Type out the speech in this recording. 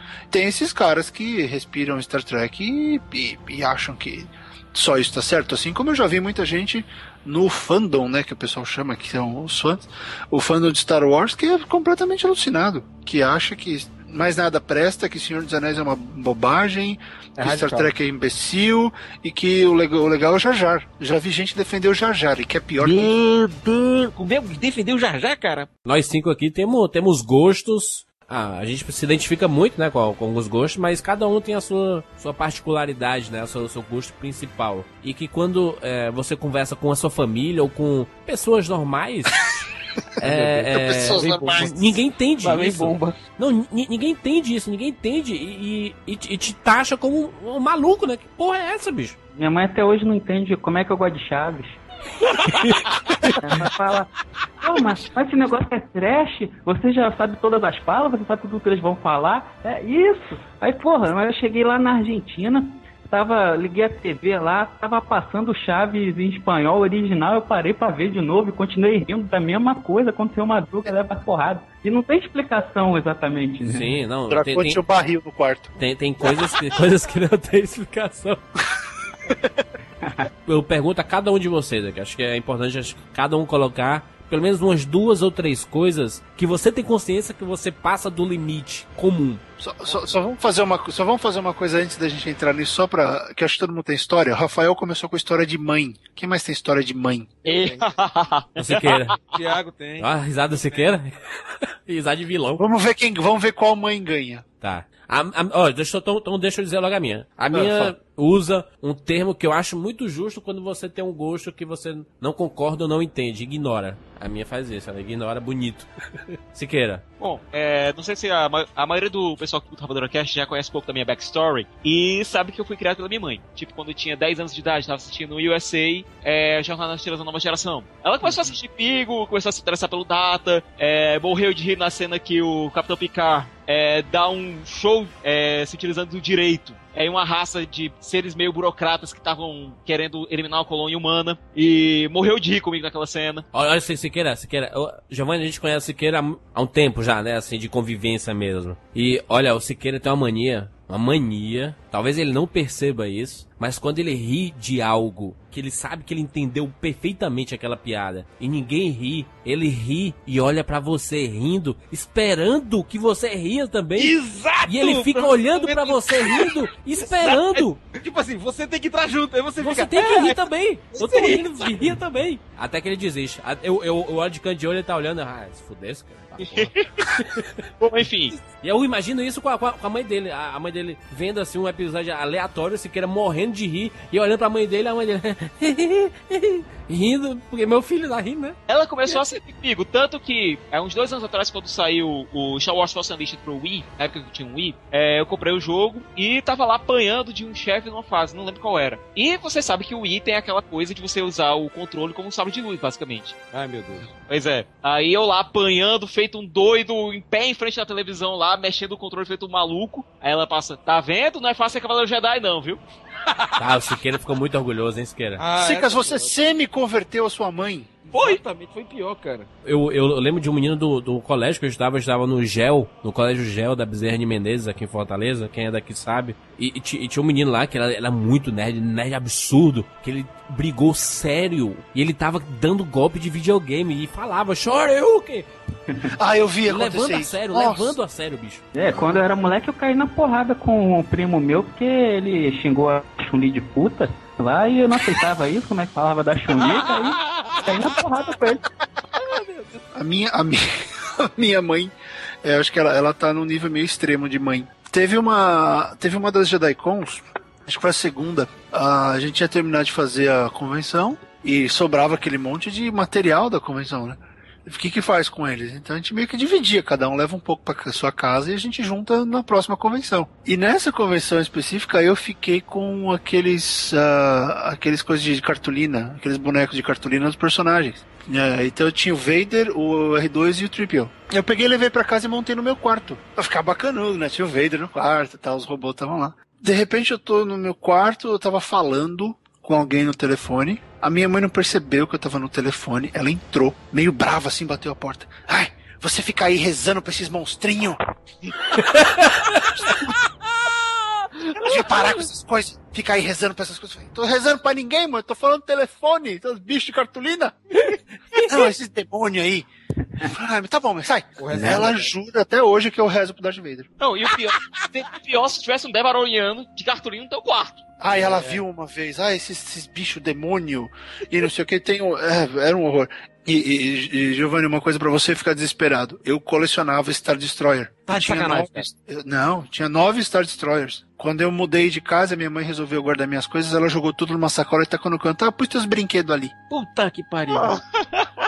Tem esses caras que respiram Star Trek e, e- e acham que só isso tá certo. Assim como eu já vi muita gente no fandom, né, que o pessoal chama, que são os fãs, o fandom de Star Wars, que é completamente alucinado. Que acha que mais nada presta, que Senhor dos Anéis é uma bobagem, É que Star. Trek é imbecil e que o legal, o legal é o Jar Jar. Já vi gente defender o Jar Jar, e que é pior que Deus! Como é que defendeu o Jar Jar, cara? Nós cinco aqui temos, temos gostos. Ah, a gente se identifica muito, né, com, com os gostos, mas cada um tem a sua, sua particularidade, né, o seu, o seu gosto principal. E que quando é, você conversa com a sua família ou com pessoas normais, é, é, ninguém entende Lá vem isso. bomba. Não, ni- ninguém entende isso, ninguém entende e, e, e te- e te taxa como um, maluco, né? Que porra é essa, bicho? Minha mãe até hoje não entende como é que eu gosto de Chaves. Ela fala, Pô, mas, mas esse negócio é trash, você já sabe todas as falas, você sabe tudo que eles vão falar. É isso. Aí, porra, mas eu cheguei lá na Argentina, tava, liguei a TV lá, tava passando Chaves em espanhol original, eu parei pra ver de novo e continuei rindo da mesma coisa, aconteceu uma dúvida, leva porrada. E não tem explicação exatamente, né? Sim, não. O Tem, um barril no quarto. tem, tem coisas, que, coisas que não tem explicação. Eu pergunto a cada um de vocês aqui. Acho que é importante acho que cada um colocar pelo menos umas duas ou três coisas que você tem consciência que você passa do limite comum. Só, só- só vamos fazer uma, só vamos fazer uma coisa antes da gente entrar nisso, só pra. Que acho que todo mundo tem história. O Rafael começou com história de mãe. Quem mais tem história de mãe? O Siqueira. Tiago tem. Ah, risada do Siqueira? risada de vilão. Vamos ver quem. Vamos ver qual mãe ganha. Tá. A, a- ó, deixa, eu- então, então deixa eu dizer logo a minha. A minha fala. Usa um termo que eu acho muito justo quando você tem um gosto que você não concorda ou não entende. Ignora. A minha faz isso, ela ignora bonito. Siqueira. Bom, é, não sei se a, a maioria do pessoal que escuta o Rapadura Cast já conhece um pouco da minha backstory e sabe que eu fui criado pela minha mãe. Tipo, quando eu tinha 10 anos de idade, tava assistindo no USA, é, Jornal nas Estrelas da Nova Geração. Ela começou a assistir Pigo, começou a se interessar pelo Data, é, morreu de rir na cena que o Capitão Picard é, dá um show é, se utilizando do direito. É uma raça de seres meio burocratas que estavam querendo eliminar a colônia humana e morreu de rir comigo naquela cena. Olha, olha Siqueira, Siqueira. eu- Giovanni, a gente conhece o Siqueira há um tempo já, né? Assim, de convivência mesmo. E olha, o Siqueira tem uma mania. Uma mania. Talvez ele não perceba isso. Mas quando ele ri de algo que ele sabe que ele entendeu perfeitamente aquela piada e ninguém ri, ele ri e olha pra você rindo, esperando que você ria também. Exato! E ele fica olhando pra você rindo, esperando. Tipo assim, você tem que entrar junto, aí você, Você fica... tem que "Ah, rir também. Eu tô rindo de rir também. Até que ele desiste. Eu, eu, eu olho de canto de olho e ele tá olhando. Ah, se fudesse, cara. Bom, enfim, e eu imagino isso com a, com a- com a mãe dele. A, a mãe dele vendo assim um episódio aleatório, se queira morrendo de rir. E olhando pra mãe dele, a mãe dele rindo. Porque meu filho tá rindo, né? Ela começou a ser comigo, tanto que, há uns dois anos atrás, quando saiu o Star Wars Force Unleashed pro Wii, na época que eu tinha um Wii, é, eu comprei o jogo e tava lá apanhando de um chefe numa fase, não lembro qual era. E você sabe que o Wii tem aquela coisa de você usar o controle como um sabre de luz, basicamente. Ai, meu Deus. Pois é. Aí eu lá apanhando, feito um doido, em pé em frente da televisão lá, mexendo o controle feito um maluco. Aí ela passa, tá vendo? Não é fácil ser Cavaleiro Jedi não, viu? Ah, o Siqueira ficou muito orgulhoso, hein, Siqueira? Ah, Sicas, essa você semi-converteu a sua mãe. Foi! Exatamente, foi pior, cara. Eu, eu lembro de um menino do, do colégio que eu estudava, eu estava no GEL, no colégio GEL da Bezerra de Menezes, aqui em Fortaleza, quem é daqui sabe. E, e e tinha um menino lá que era, era muito nerd, nerd absurdo, que ele brigou sério. E ele tava dando golpe de videogame e falava, Shoryuken! Ah, eu vi acontecer Levando a sério, Nossa. levando a sério, bicho. É, quando eu era moleque eu caí na porrada com um primo meu porque ele xingou a Chun-Li de puta lá e eu não aceitava isso, como é que falava da Chun-Li, caí, caí na porrada com ele. A minha, a minha, a minha mãe, é, eu acho que ela, ela tá num nível meio extremo de mãe. Teve uma, teve uma das JediCons, acho que foi a segunda, a gente ia terminar de fazer a convenção e sobrava aquele monte de material da convenção, né? O que que faz com eles? Então a gente meio que dividia, cada um leva um pouco para sua casa e a gente junta na próxima convenção. E nessa convenção específica eu fiquei com aqueles ah, aqueles coisas de cartolina, aqueles bonecos de cartolina dos personagens. É, então eu tinha o Vader, o R2 e o Triple. Eu peguei, levei pra casa e montei no meu quarto. Pra ficar bacanudo, né? Tinha o Vader no quarto tal, os robôs estavam lá. De repente eu tô no meu quarto, eu tava falando com alguém no telefone. A minha mãe não percebeu que eu tava no telefone. Ela entrou, meio brava assim, bateu a porta. Ai, você fica aí rezando pra esses monstrinhos. Devia parar com essas coisas. Fica aí rezando pra essas coisas. Tô rezando pra ninguém, mano. Tô falando telefone. Tô bichos de cartolina. Não, esses demônios aí. Eu falei, Ah, mas tá bom, mas sai. Ela jura até hoje que eu rezo pro Darth Vader. Não, e o pior, o pior se tivesse um Devaroniano de cartolina no teu quarto. Aí ela viu uma vez, ah, esses, esses bichos demônio e não sei o que, tem um, é, era um horror. E, e, e, Giovanni, uma coisa pra você ficar desesperado. Eu colecionava Star Destroyer. Tá de Tinha nove- eu- não, tinha nove Star Destroyers. Quando eu mudei de casa, minha mãe resolveu guardar minhas coisas, ela jogou tudo numa sacola e tacou no canto. Ah, pus teus brinquedos ali. Puta que pariu.